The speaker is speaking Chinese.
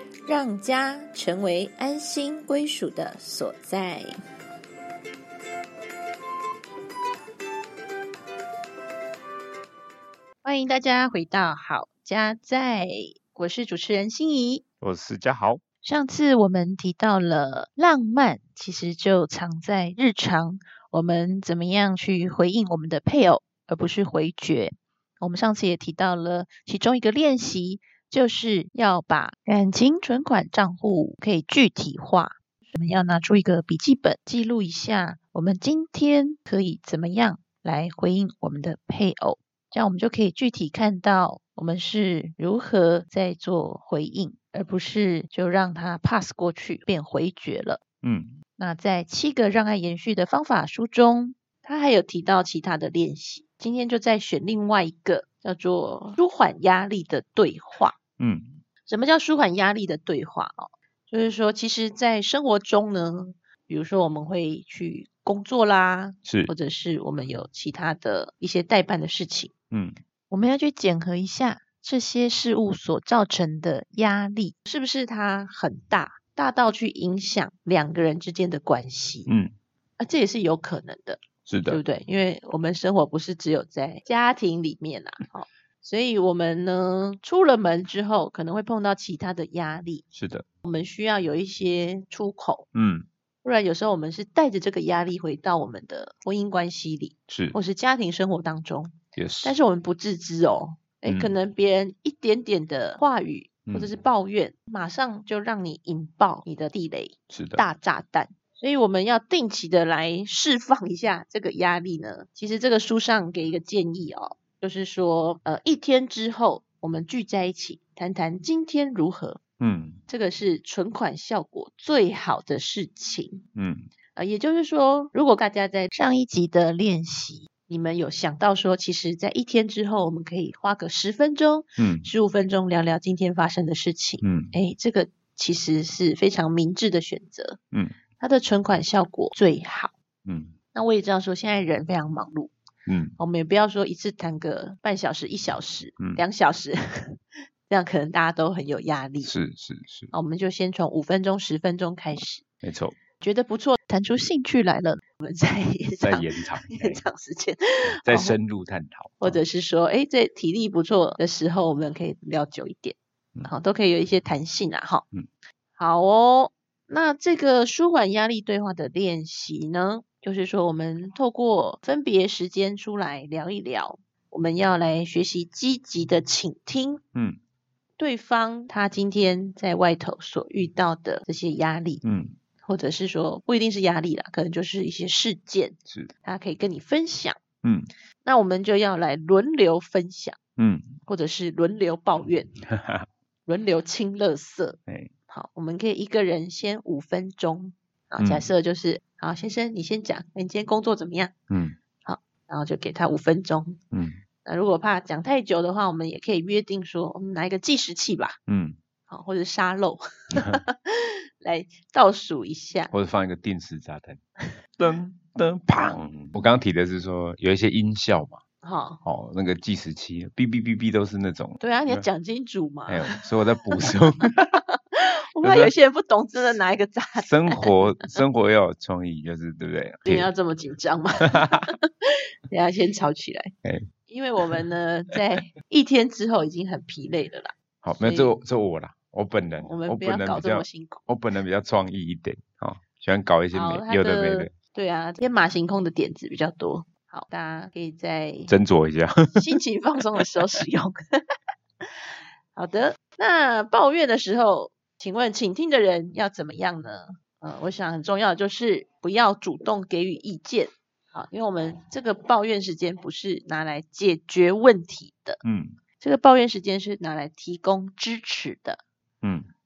让家成为安心归属的所在。欢迎大家回到《好家在》，我是主持人心怡。我是嘉豪。上次我们提到了浪漫，其实就藏在日常，我们怎么样去回应我们的配偶，而不是回绝。我们上次也提到了其中一个练习，就是要把感情存款账户可以具体化。我们要拿出一个笔记本，记录一下我们今天可以怎么样来回应我们的配偶，这样我们就可以具体看到我们是如何在做回应，而不是就让它 pass 过去变回绝了。嗯，那在七个让爱延续的方法书中，他还有提到其他的练习。今天就再选另外一个叫做舒缓压力的对话。嗯，什么叫舒缓压力的对话？哦，就是说，其实，在生活中呢，比如说我们会去工作啦，是或，者是我们有其他的一些代办的事情，嗯我们要去检核一下这些事物所造成的压力是不是它很大，大到去影响两个人之间的关系。嗯，啊，这也是有可能的，是对的不，对？因为我们生活不是只有在家庭里面啦、嗯哦，所以我们呢出了门之后，可能会碰到其他的压力，是的，我们需要有一些出口，嗯，不然有时候我们是带着这个压力回到我们的婚姻关系里，是，或是家庭生活当中，也是，但是我们不自知哦。诶，可嗯能别人一点点的话语或者嗯是抱怨，马上就让你引爆你的地雷，是的，大炸弹。所以我们要定期的来释放一下这个压力呢。其实这个书上给一个建议哦，就是说，呃，一天之后我们聚在一起谈谈今天如何，嗯这个是存款效果最好的事情。嗯呃，也就是说，如果大家在上一集的练习，你们有想到说，其实在一天之后，我们可以花个十分钟、嗯十五分钟聊聊今天发生的事情。嗯哎，这个其实是非常明智的选择。嗯，它的存款效果最好。嗯那我也知道说现在人非常忙碌，嗯，我们也不要说一次谈个半小时、一小时、嗯两小时， 这样可能大家都很有压力。是是是，那我们就先从五分钟、十分钟开始，没错，觉得不错，谈出兴趣来了，我们再延再长 延长，延哎长时间，再哦深入探讨，或者是说，哎，这体力不错的时候，我们可以聊久一点，嗯好，都可以有一些弹性啊，哈。嗯，好哦。那这个舒缓压力对话的练习呢，就是说我们透过分别时间出来聊一聊，我们要来学习积极的倾听嗯对方他今天在外头所遇到的这些压力，嗯或者是说不一定是压力啦，可能就是一些事件，是，他可以跟你分享。嗯那我们就要来轮流分享。嗯，或者是轮流抱怨、哈哈，轮流清垃圾。哎好，我们可以一个人先五分钟啊，假嗯设就是、好，先生你先讲，你今天工作怎么样？嗯然后就给他五分钟。嗯那如果怕讲太久的话，我们也可以约定说，我们拿一个计时器吧，嗯，啊，或者沙 漏来倒数一下。或者放一个定时炸弹，噔噔砰，我刚刚提的是说有一些音效嘛，哈，哦，那个计时器，哔哔哔哔都是那种。对啊，你要嗯讲清楚嘛哎。呦，所以我在补 充我有怕时候有些人不懂，真的拿一个 炸弹，生活， 生活要有创意，就是对不对？你要这么紧张吗？ 等下先吵起来哎，因为我们呢在一天之后已经很疲累了啦，好，所那以这这我啦，我本人，嗯我们不要本人搞哦比这较么，辛苦。我本人比较创意一点，哦，喜欢搞一些好，没他有的没的的，对啊，天马行空的点子比较多。好，大家可以在斟酌一下。 心情放松的时候使用。 好的，那抱怨的时候，请问倾听的人要怎么样呢？呃，我想很重要的就是不要主动给予意见，好，因为我们这个抱怨时间不是拿来解决问题的，嗯这个抱怨时间是拿来提供支持的。嗯